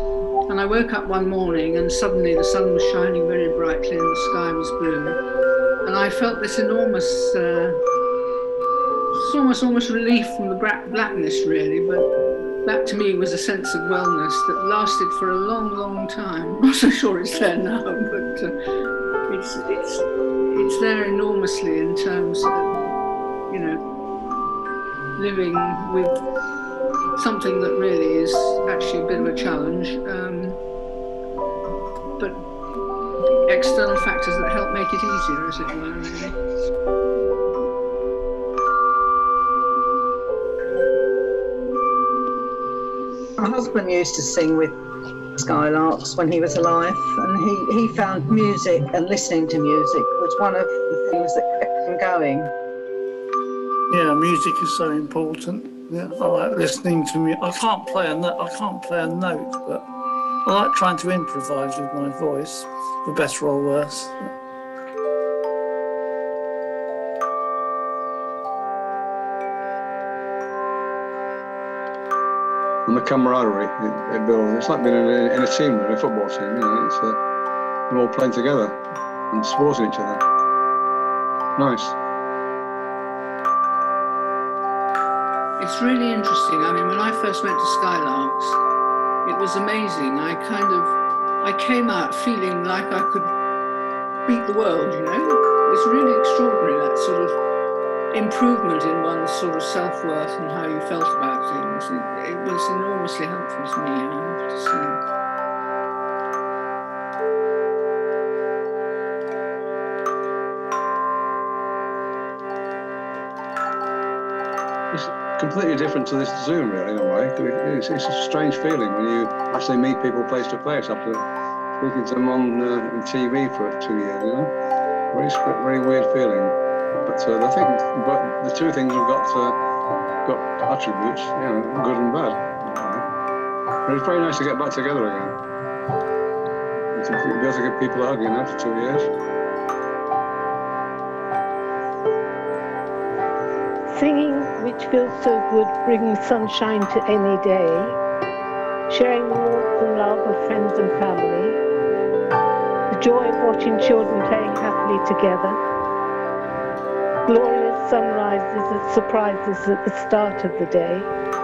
And I woke up one morning and suddenly the sun was shining very brightly and the sky was blue. And I felt this enormous, uh, almost, almost relief from the blackness, really. But that to me was a sense of wellness that lasted for a long, long time. I'm not so sure it's there now, but uh, it's, it's, it's there enormously in terms of you know, living with something that really is actually a bit of a challenge. Um, but external factors that help make it easier, as it were, really. My husband used to sing with Skylarks when he was alive, and he, he found music and listening to music was one of the things that kept him going. Yeah, music is so important. Yeah, I like listening to music. I can't play a note. I can't play a note, but I like trying to improvise with my voice, for better or worse. And the camaraderie it, it builds. It's like being in a, in a team, in a football team. You know, it's uh, we're all playing together and supporting each other. Nice. It's really interesting. I mean, when I first went to Skylarks, it was amazing. I kind of, I came out feeling like I could beat the world, you know? It was really extraordinary, that sort of improvement in one's sort of self-worth and how you felt about things. It, it was enormously helpful to me, I have to say. Completely different to this Zoom, really, in a way. It's, it's a strange feeling when you actually meet people face to face after speaking to them on, uh, on TV for two years, you know? Very, very weird feeling. But uh, the thing, but the two things have got uh, got attributes, you know, good and bad. But it's very nice to get back together again. To be able to give people a hug, you know, after two years. Singing, which feels so good, brings sunshine to any day. Sharing warmth and love of friends and family. The joy of watching children playing happily together. Glorious sunrises that surprises at the start of the day.